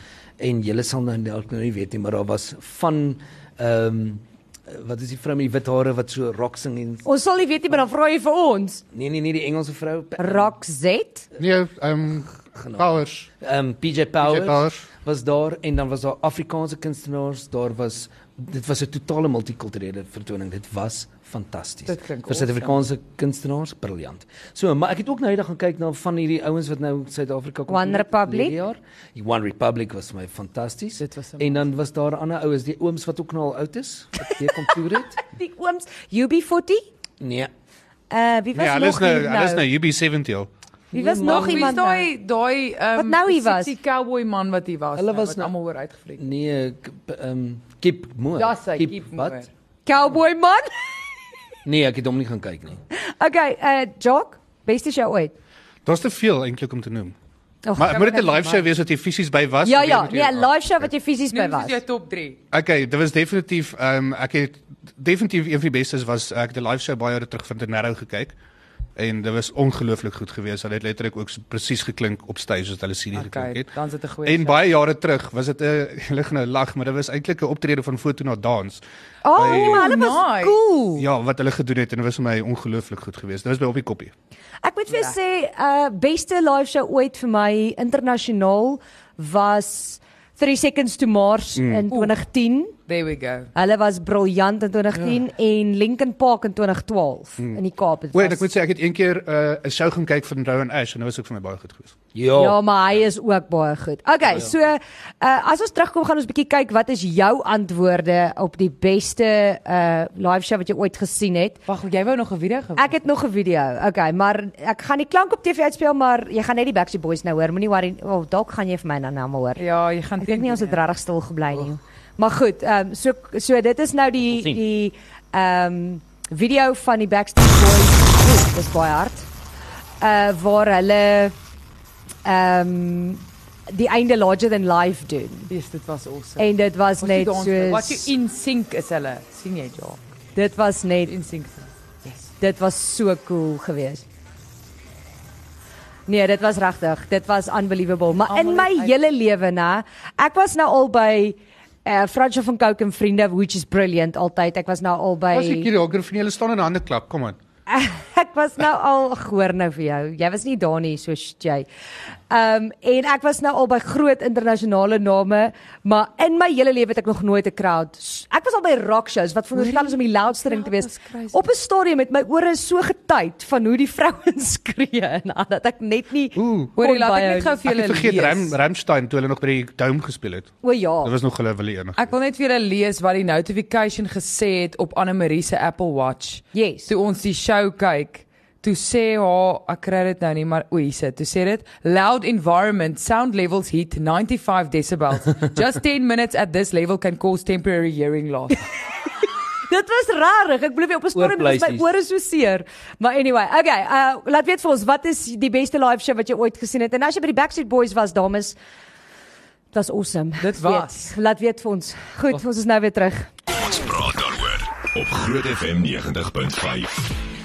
En julle sal nou dalk nou nie weet nie, maar daar was van ehm um, wat is die vrou met die wit hare wat so rock sing en Ons sal nie weet nie, maar dan vra jy vir ons. nee nee nee die Engelse vrou Roxette? Nee, ehm Powers. ehm um, PJ Powers. PJ Powers. was daar en dan was daar Afrikaanse kunstenaars, daar was dit was 'n totale multikulturele vertoning. Dit was fantasties. Dit klink Vir Suid-Afrikaanse kunstenaars, briljant. So, maar ek het ook nou eendag gaan kyk na van hierdie ouens wat nou Suid-Afrika kom. One toer het verlede Republic? Jaar. Die One Republic was vir my fantasties. Dit was En dan was daar ander ouens, die ooms wat ook nou al oud is, wat hier kom toer het. Die ooms UB40? Nee. Uh wie was Nee, hulle is nog nou hier hulle is nou UB70 al. Wie was nog Wie is iemand? nou? daai daai ehm Wat nou hy was? Die cowboy man wat hy was. Hulle was wat nou- almal oor uitgevreek. Nee, ek- ehm um, Kip Moore. Daar's hy, Kip keep wat? moer. Cowboy man? Nee, ek het hom nie gaan kyk nie. Okay, uh Jock, beste show ooit. Daar's te veel eintlik om te noem. Och, Maar kan moet ek dit 'n net live show maak? wees wat jy fisies by was? Ja Of jy ja, moet nee, hier- Nee, 'n live show wat jy fisies by Noem was. soos jou top 3. Okay, dit was definitief ehm um, ek het definitief een van die bestes was eh, ek het die live show baie jare terug van Tenarrow gekyk en dit was ongelooflik goed geweest. Hulle het letterlik ook so presies geklink op stage soos hulle CD geklink Okay, het. dan sit 'n goeie. En show. baie jare terug was dit 'n hulle gaan nou lag, maar dit was eintlik 'n optrede van foto na dans. Oh, By- maar hulle was Nice. cool. Ja, wat hulle gedoen het en dit was vir my ongelooflik goed geweest. Dit was by op die koppie. Ek moet Ja. vir jou sê, uh beste live show ooit vir my internasionaal was 3 Seconds to Mars Mm. in 2010. There we go. Hulle was briljant in Ja. 2010 en Linkin Park in 2012 in die Kaap. Het was- Oor Mm. ek moet sê ek het een keer 'n uh, show gaan kyk van Rowan Ash en dit was ook vir my baie goed geweest. Ja. Ja, maar hy is ook baie goed. Ja, Okay, so uh, as ons terugkom gaan ons bietjie kyk wat is jou antwoorde op die beste uh live show wat jy ooit gesien het. Wag, jy wou nog 'n video gewys. Ek het nog 'n video. Okay, maar ek gaan die klank op TV uitspeel, maar jy gaan net die Backstreet Boys nou hoor. Moenie worry. Of oh, dalk gaan jy vir my dan nou maar hoor. Ja, jy gaan Ek dink nie ons het teen- regtig stil gebly nie. Maar goed, ehm um, so so dit is nou die sien. die ehm um, video van die Backstreet Boys. Oeh, Dis baie hard. Uh waar hulle Eh, ehm um, die einde larger than life doen. Yes, dit was awesome. En dit was Ons het net dans- Wat jy so in sync is hulle. sien jy ja. dit was net In sync. Yes. Dit was so cool geweest. Nee, dit was regtig. Dit was unbelievable. Maar in my Almal het uit- hele lewe, nè, ek was nou al by eh Fransjo van Cooke en vriende, which is brilliant altyd. Ek was nou al by Was ek hier hoor van julle staan in hande klap, kom aan. Ek was nou al gehoor nou vir jou. Jy was nie daar nie, so sh- jy. Ehm um, en ek was nou al by groot internasionale name, maar in my hele lewe het ek nog nooit 'n crowd. s- Ek was al by rock shows wat veronderstel is om die loudstering te wees. crowd was crazy. Op 'n stadium met my ore so getyd van hoe die vrouens skree en al dat ek net nie Ooh. Hoor jy kon Oh, laat ek byhou net gou nie. vir Ek julle het vergeet lees. Ram, Ramstein toe hulle nog by die Dome gespeel het. O ja. Dit was nog hulle wil enig. Ek wil net vir julle lees wat die notification gesê het op Anne Marie se Apple Watch. Yes. Toe ons die show kyk, toe sê haar, ek kry dit nou nie, maar o, hier sit. Toe sê dit loud environment sound levels hit 95 decibels. Just 10 minutes at this level can cause temporary hearing loss. Dit was rarig. Ek belowe jy, op 'n stadium was my Oorpleisies. ore so seer. Maar anyway, okay, uh laat weet vir ons wat is die beste live show wat jy ooit gesien het? En as jy by die Backstreet Boys was, dames, dit was awesome. Dit was. Weet, laat weet vir ons. Goed, ons is nou weer terug. Ons praat daaroor op Groot FM 90.5.